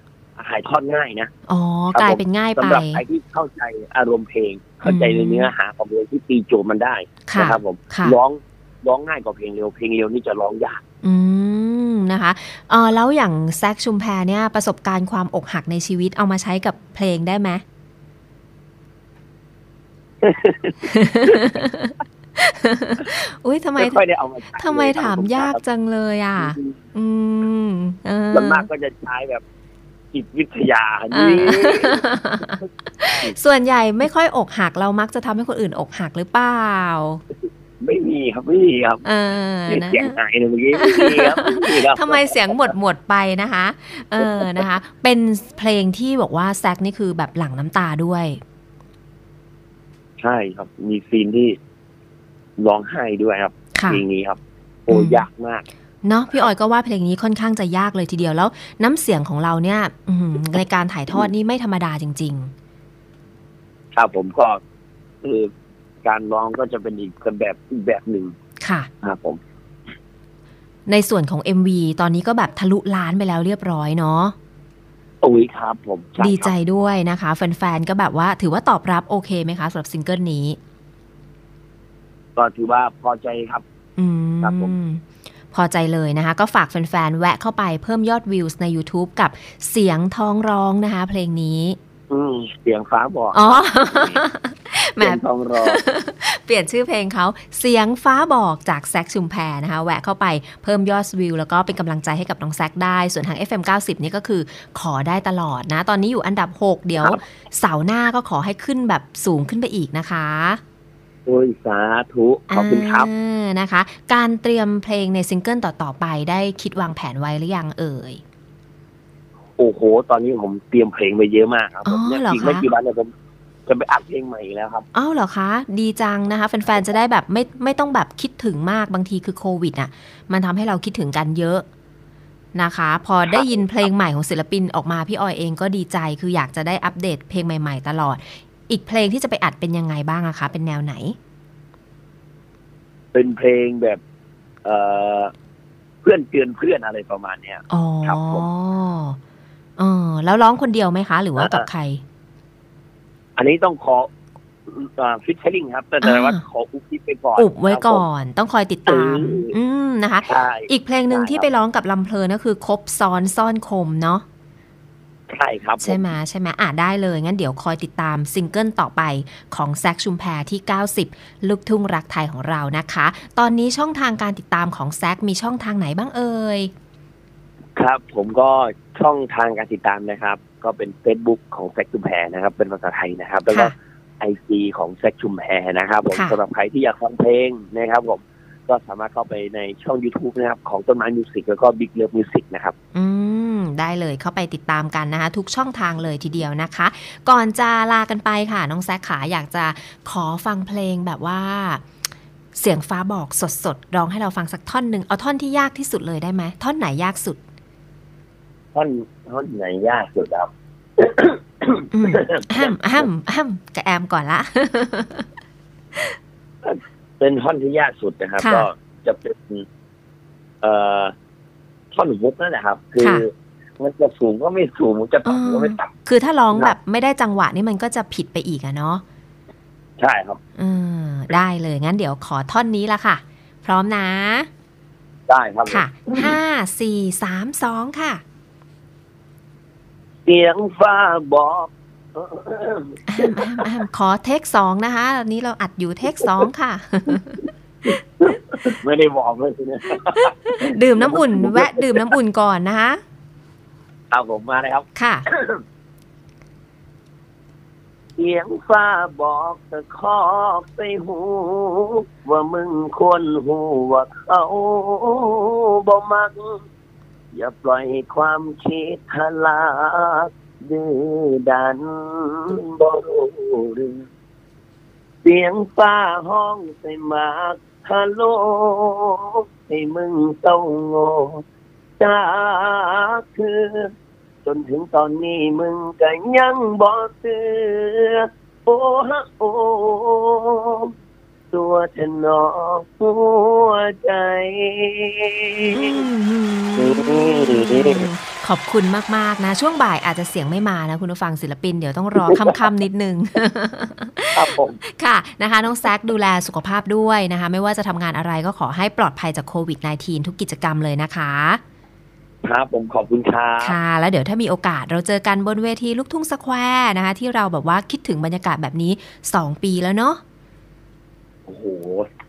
ถ่ายทอดง่ายนะ อ๋อ ครับ กลายเป็นง่ายไป สำหรับใครที่เข้าใจอารมณ์เพลง เข้าใจในเนื้อหาของเพลงที่ตีโจทย์มันได้ ค่ะ นะครับ ผม ค่ะ ร้องร้องง่ายกว่าเพลงเร็วเพลงเร็วนี่จะร้องยาก อืม นะคะเออแล้วอย่างแซคชุมแพรเนี่ย ประสบการณ์ความอกหักในชีวิตเอามาใช้กับเพลงได้ไหม อุ้ยทำไม ไม่ค่อยได้เอามาใช้ ทำไมถามยากจังเลยอ่ะ จริง อืมเออ ๆส่วนมากก็จะใช้แบบจิตวิทยา อ่า นี่ ส่วนใหญ่ไม่ค่อยอกหักเรามักจะทำให้คนอื่นอกหักหรือเปล่า ไม่มีครับไม่มีครับ เออ นี่ นะ เสียงหายเลยเมื่อกี้ไม่มีครับไม่มีครับ ทำไมเสียงหมดหมดไปนะคะ เออ นะคะ เป็นเพลงที่บอกว่าแซกนี่คือแบบหลั่งน้ำตาด้วย ใช่ครับ มีซีนที่ร้องไห้ด้วยครับ ค่ะ เพลงนี้ครับ โอ้ อืม ยากมาก เนาะพี่ออยก็ว่าเพลงนี้ค่อนข้างจะยากเลยทีเดียวแล้ว น้ำเสียงของเราเนี่ยอื้อหือในการถ่ายทอดนี่ไม่ธรรมดาจริง ครับผมก็คือการร้องก็จะเป็นอีกแบบอีกแบบหนึ่ง ๆ ค่ะ ครับผม ในส่วนของ MV ตอนนี้ก็แบบทะลุล้านไปแล้วเรียบร้อยเนาะ โอ้ยครับผมช่ครับ ดีใจด้วยนะคะ แฟนๆ ก็แบบว่าถือว่าตอบรับโอเคไหมคะสำหรับซิงเกิลนี้ ก็ถือว่าพอใจครับ อืม ครับผม พอใจเลยนะคะ ก็ฝากแฟนๆ แวะเข้าไปเพิ่มยอดวิวส์ใน YouTube กับเสียงท้องร้องนะคะ เพลงนี้ อืมเสียงฟ้าบอก อ๋อ แหม เสียงทองรอ เปลี่ยนชื่อเพลงเขาเสียงฟ้าบอกจากแซกชุมแพรนะคะ แวะเข้าไปเพิ่มยอดวิว แล้วก็เป็นกำลังใจให้กับน้องแซกได้ ส่วนทาง FM 90 นี่ก็คือขอได้ตลอดนะ ตอนนี้อยู่อันดับ 6 เดี๋ยว ครับ เสาร์หน้าก็ขอให้ขึ้นแบบสูงขึ้นไปอีกนะคะ โอ้ยสาธุขอบคุณครับ อ่านะคะ การเตรียมเพลงในซิงเกิลต่อ ๆ ไปได้คิดวางแผนไว้หรือยังเอ่ย โอ้โห ตอนนี้ผมเตรียมเพลงไปเยอะมากครับผม อ๋อ เนี่ย เหรอ อีกไม่ คะ กี่วันเนี่ยผมจะไปอัดเพลงใหม่อีกแล้วครับ อ้าวเหรอคะ ดีจังนะคะแฟน ๆ จะได้แบบไม่ไม่ต้องแบบคิดถึงมากบางทีคือโควิดอ่ะ มันทำให้เราคิดถึงกันเยอะนะคะ พอได้ยินเพลงใหม่ของศิลปินออกมาพี่ออยเองก็ดีใจคืออยากจะได้อัปเดตเพลงใหม่ ๆ ตลอด อีกเพลงที่จะไปอัดเป็นยังไงบ้างอะคะ เป็นแนวไหน เป็นเพลงแบบ เอ่อเพื่อนเตือนเพื่อนอะไรประมาณเนี้ย อ๋อ ครับผม เออแล้วร้องคนเดียวไหมคะ หรือว่ากับใคร อันนี้ต้องขอฟิชเชอริงครับ แต่แต่ว่า อ่า ขออุบคิดไปก่อน อุบไว้ ครับ ก่ ผ อ ม นต้องคอยติดตาม เอออื อืมนะคะ ใช่ อีกเพลงหนึ่งที่ไปร้องกับลำเพลินก็คือคบซ้อนซ่อนคมเนาะ ใช่ครับผ ใช่ ม ไหมใช่ไหมอ่าได้เลย งั้นเดี๋ยวคอยติดตามซิงเกิลต่อไปของแซคชุมแพรที่ 90 ลูกทุ่งรักไทยของเรานะคะ ตอนนี้ช่องทางการติดตามของแซคมีช่องทางไหนบ้างเอ่ย ครับ ผมก็ช่องทางการติดตามนะครับ ก็เป็น Facebook ของแซกชุมแพรนะครับ เป็นภาษาไทยนะครับ แล้วก็ ค่ะ ไอจีของแซกชุมแพรนะครับผม ค่ะ สำหรับใครที่อยากฟังเพลงนะครับผมก็สามารถเข้าไปในช่อง YouTube นะครับของต้นไม้มิวสิกแล้วก็บิ๊กเลิฟมิวสิกนะครับ อืม ได้เลยเข้าไปติดตามกันนะคะ ทุกช่องทางเลยทีเดียวนะคะ ก่อนจะลากันไปค่ะ น้องแซคขาอยากจะขอฟังเพลงแบบว่า เสียงฟ้าบอกสดๆร้องให้เราฟังสักท่อนหนึ่งเอาท่อนที่ยากที่สุดเลยได้ไหมท่อนไหนยากสุด ท่อนท่อนไหนยากสุดครับ อืม อ้ำอ้ำอ้ำกระแอมก่อนละ เป็นท่อนที่ยากสุดนะครับ ค่ะ ก็จะเป็น เอ่อท่อนฮุกนั่นแหละครับ คือ ค่ะ มันจะสูงก็ไม่สูงจะต่ำก็ไม่ อ๋อ ต่ คือถ้าร้องแบบไม่ได้จังหวะนี่มันก็จะผิดไปอีกอะเนาะ ำใช่ครับ เออได้เลยงั้นเดี๋ยวขอท่อนนี้ละค่ะ พร้อมนะ ได้ครับ ค่ะห้าสี่สามสองค่ะ เสียงฟ้าบอกเอ่อ อ้ำอ้ำอ้ำขอเทคสองนะคะตอนนี้เราอัดอยู่เทคสองค่ะ ไม่ได้บอกเลยทีเนี่ย ดื่มน้ำอุ่น แวะดื่มน้ำอุ่นก่อนนะคะ เอาผมมาเลยครับ ค่ะ เสียงฟ้าบอกตะคอกใส่หู ว่ามึงควรหูว่าเขาบ่มัก อย่าปล่อยความคิดทะลากดื้อดันบ่รู้เรื่องเสียงฟ้าห้องใส่หมากทะโลกให้มึงเศร้าโง่จากคือ จนถึงตอนนี้มึงก็ยังบ่เตือโอ้ฮะโอ้ตัวเธอหนอหัวใจ ขอบคุณมาก ๆ นะ ช่วงบ่ายอาจจะเสียงไม่มานะ คุณผู้ฟังศิลปินเดี๋ยวต้องรอค่ำๆนิดนึง ครับผม ค่ะนะคะน้องแซคดูแลสุขภาพด้วยนะคะ ไม่ว่าจะทำงานอะไรก็ขอให้ปลอดภัยจากโควิด -19 ทุกกิจกรรมเลยนะคะ ครับผมขอบคุณครับ ค่ะ แล้วเดี๋ยวถ้ามีโอกาสเราเจอกันบนเวทีลูกทุ่งสแควร์นะคะ ที่เราแบบว่าคิดถึงบรรยากาศแบบนี้ 2 ปีแล้วเนาะ โอ้โห